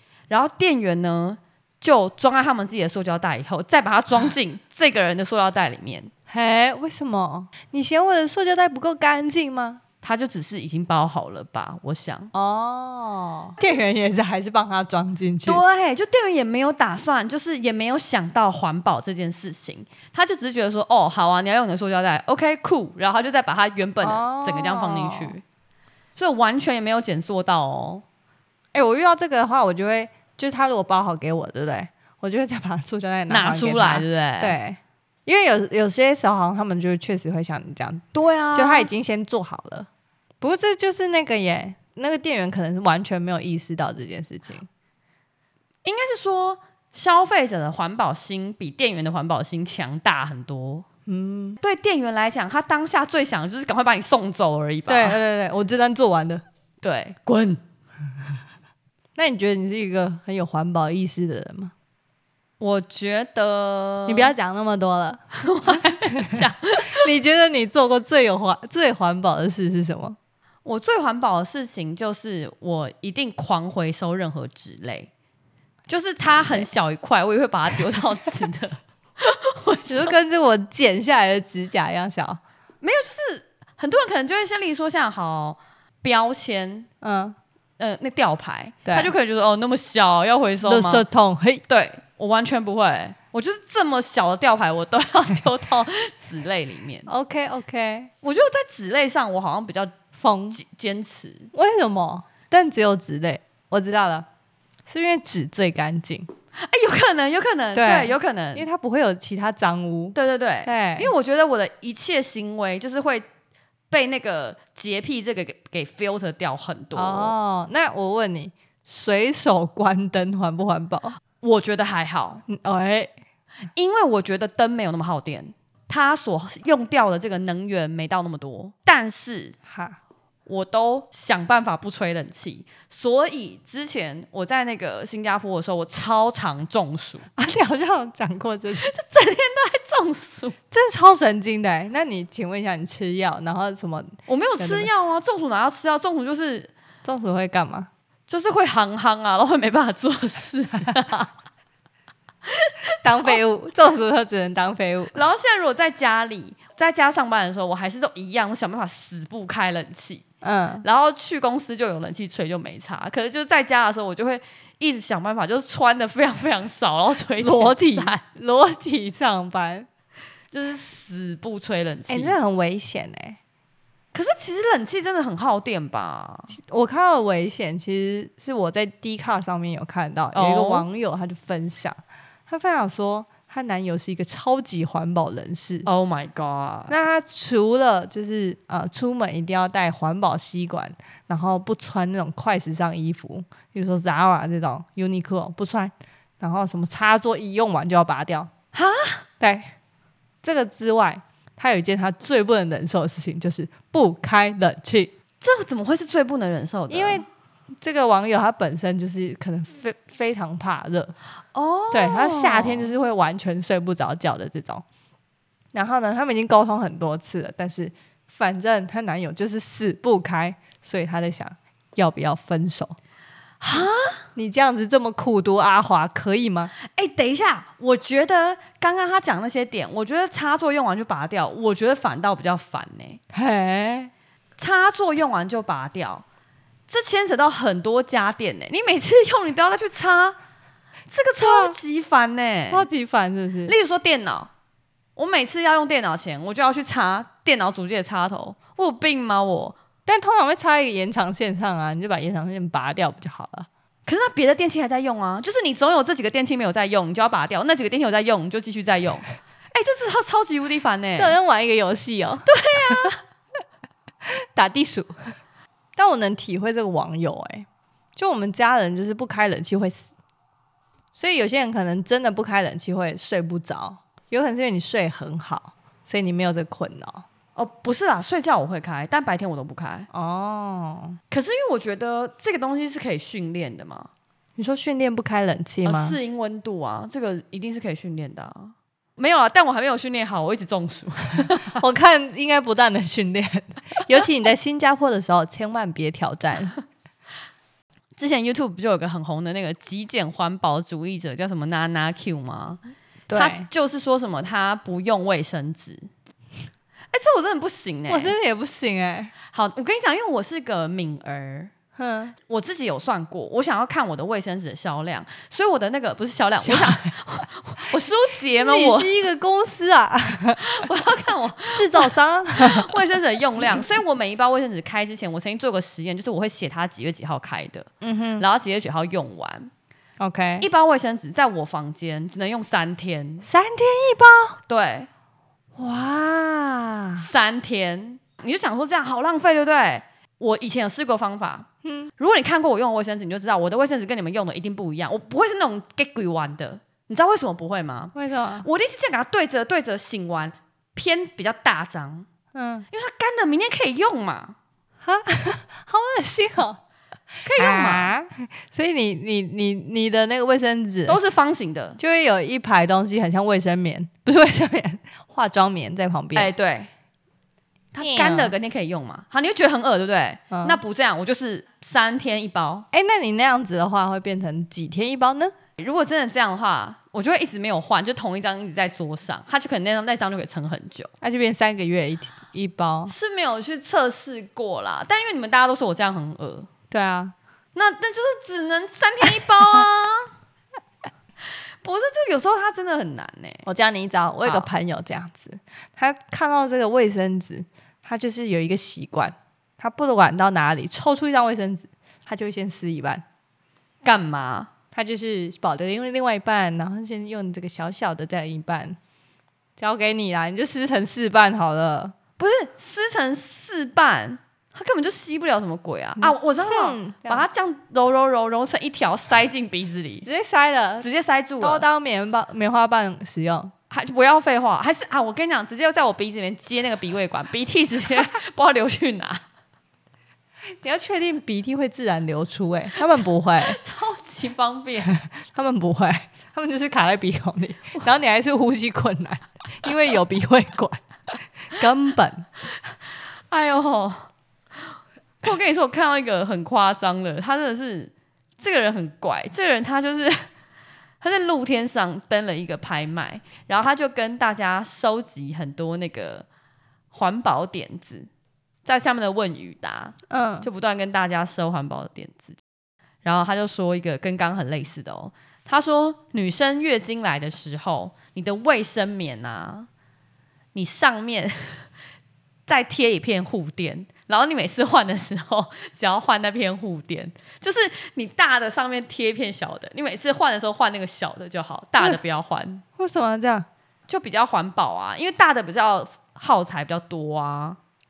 然后店员呢就装在他们自己的塑胶袋以后，再把它装进这个人的塑胶袋里面，嘿，为什么？你嫌我的塑胶袋不够干净吗？他就只是已经包好了吧？我想。哦，店员也是还是帮他装进去。对，就店员也没有打算，就是也没有想到环保这件事情，他就只是觉得说，哦，好啊，你要用你的塑胶袋，OK，酷，然后他就再把它原本的整个这样放进去，哦所以完全也没有减塑到哦。哎、我遇到这个的话，我就会就是他如果包好给我，对不对？我就会再把塑胶袋拿还给出来，他对。不对？对，因为有有些时候好像他们就确实会像你这样，对啊，就他已经先做好了。不过这就是那个耶，那个店员可能是完全没有意识到这件事情。应该是说消费者的环保心比店员的环保心强大很多。嗯，对店员来讲，他当下最想的就是赶快把你送走而已吧。对对对对，我这单做完了。对，滚！那你觉得你是一个很有环保意识的人吗？我觉得。你不要讲那么多了讲， 你觉得你做过最有环、最环保的事是什么？我最环保的事情就是我一定狂回收任何纸类，就是它很小一块，我也会把它丢到纸的。 我只是跟着我剪下来的指甲一样小。很多人可能就会先例如说像好标签，嗯，呃，那吊牌，对他就可以觉得哦那么小要回收垃吗？圾桶，嘿，对我完全不会，我就是这么小的吊牌我都要 丢到纸类里 面。 OK OK，我觉得在纸类上我好像比较风坚坚持，为什么？但只有纸类，我知道了，是因为纸最干净，哎，有可能，有可能，对对，有可能因，为它不会有其他脏污。对对对。对，因为我觉得我的一切行为就是会被那个洁癖这个给给 filter 掉很多。哦，那我问你，随手关灯环不环保？我觉得还好，嗯哎，因为我觉得灯没有那么耗电，它所用掉的这个能源没到那么多，但是。哈，我都想办法不吹冷气，所以之前我在那个新加坡的时候，我超常中暑，啊，你好像有讲过这些，还中暑， 真的超神经的欸。那你请问一下，你吃药，然后什么我没有吃药啊，中暑哪要吃药？中暑就是中暑会干嘛？就是会行行啊，然后会没办法做事，当废 物，中暑就只能当废物。然后现在如果在家里，在家上班的时候，我还是都一样想办法死不开冷气，嗯，然后去公司就有冷气吹就没差。可是就是在家的时候，我就会一直想办法，就是穿的非常非常少，然后吹裸体电扇裸体上班，就是死不吹冷气。哎，这很危险哎。可是其实冷气真的很耗电吧？我看到的危险，其实是我在 d c a r 上面有看到，有一个哦网友他就分享，他分享说她男友是一个超级环保人士。 Oh my god！那他除了就是呃出门一定要带环保吸管，然后不穿那种快时尚衣服，比如说 Zara 这种 Uniqlo 不穿，然后什么插座一用完就要拔掉。哈，对，这个之外，他有一件他最不能忍受的事情就是不开冷气。这怎么会是最不能忍受的？因为这个网友他本身就是可能非非常怕热哦，对他夏天就是会完全睡不着觉的这种。然后呢，他们已经沟通很多次了，但是反正她男友就是死不开，所以她在想要不要分手。你这样子这么苦读阿华可以吗？哎、等一下，我觉得刚刚他讲那些点，我觉得插座用完就拔掉，我觉得反倒比较烦欸呢、嘿，插座用完就拔掉，这牵扯到很多家电呢、你每次用你都要再去插，这个超级烦呢、超级烦是不是？例如说电脑，我每次要用电脑前，我就要去插电脑主机的插头，我有病吗我？但通常会插一个延长线上啊，你就把延长线拔掉不就好了？可是那别的电器还在用啊，就是你总有这几个电器没有在用，你就要拔掉；那几个电器有在用，你就继续在用。哎、这是超超级无敌烦呢、这好像玩一个游戏哦。哎对呀、 打地鼠。但我能体会这个网友哎、就我们家人就是不开冷气会死，所以有些人可能真的不开冷气会睡不着，有可能是因为你睡很好，所以你没有这个困扰哦，不是啦，睡觉我会开，但白天我都不开。哦。可是因为我觉得这个东西是可以训练的嘛，你说训练不开冷气呃吗？适应温度啊，这个一定是可以训练的、啊。没有啊，但我还没有训练好，我一直中暑。我看应该不大 能训练，尤其你在新加坡的时候，千万别挑战。 之前 YouTube 不就有个很红的那个极简环保主义者叫什么娜娜 Q 吗？ 对，哎他就是说什么他不用卫生纸。 哎、这我真的不行哎、我真的也不行哎、好，我跟你讲，因为我是个敏儿，哼，我自己有算过，我想要看我的卫生纸的销量，所以我的那个不是销量，我想 我我书节嘛，你我是一个公司啊，我要看我 制造商， 卫生纸的用量，所以我每一包卫生纸开之前，我曾经做过实验，就是我会写它几月几号开的，嗯哼然后几月几号用完。 ，OK，一包卫生纸在我房间只能用三天，三天，对，哇，三天，你就想说这样好浪费，对不对？我以前有试过方法，嗯如果你看过我用的卫生纸，你就知道我的卫生纸跟你们用的一定不一样，我不会是那种给鬼玩的，你知道为什么不会吗？为什么？我一定是这样给它对折对折醒完，偏比较大张，嗯，因为它干了，明天可以用嘛，恶心哦，可以用嘛，啊 所以你你你你的那个卫生纸都是方形的。就会有一排东西，很像卫生棉， 不是卫生棉，化妆棉在旁边。哎、对，它 Yeah 干了隔天可以用嘛？好，你会觉得很恶，对不对？嗯那不这样，我就是三天一包。哎、那你那样子的话，会变成几天一包呢？如果真的这样的话，我就会一直没有换，就同一张一直在桌上，它就可能那张那张就可以撑很久。那就变三个月一一包。是没有去测试过啦，但因为你们大家都说我这样很恶，对啊，那那就是只能三天一包啊。不是，就有时候它真的很难欸呢、我教你一招。我有个好朋友这样子，他看到这个卫生纸，他就是有一个习惯，他不管到哪里抽出一张卫生纸，他就会先撕一半，干嘛？他就是保留因为另外一半，然后先用这个小小的再一半。交给你啦，你就撕成四瓣好了。不是撕成四瓣，它根本就吸不了什么鬼啊！啊，我知道了，嗯，把它这样揉揉揉揉成一条，塞进鼻子里直，接塞了，直接塞住都了。当棉棒、棉花棒使用。还不要废话，还是啊，我跟你讲，直接在我鼻子里面接那个鼻胃管，鼻涕直接 不知道流去哪，你要确定鼻涕会自然流出、欸，他们不 会， 超级方便。他们不会，他们就是卡在鼻孔里，然后你还是呼吸困难，因为有鼻胃 管，根本哎呦，我跟你说，我看到一个很夸张的，他真的是这个人很怪，这个人他就是 他在露天上登了一个拍卖，然后他就跟大家收集很多那个环保点子，在下面的问与答，嗯，就不断跟大家收环保的点子。然后他就说一个跟刚刚很类似的哦，他说女生月经来的时候，你的卫生棉啊，你上面 再贴一片护垫，然后你每次换的时候，只要换那片护垫，就是你大的上面贴一片小的，你每次换的时候换那个小的就好，大的不要换，为什么要这样？就比较环保啊，因为大的比较耗材比较多啊，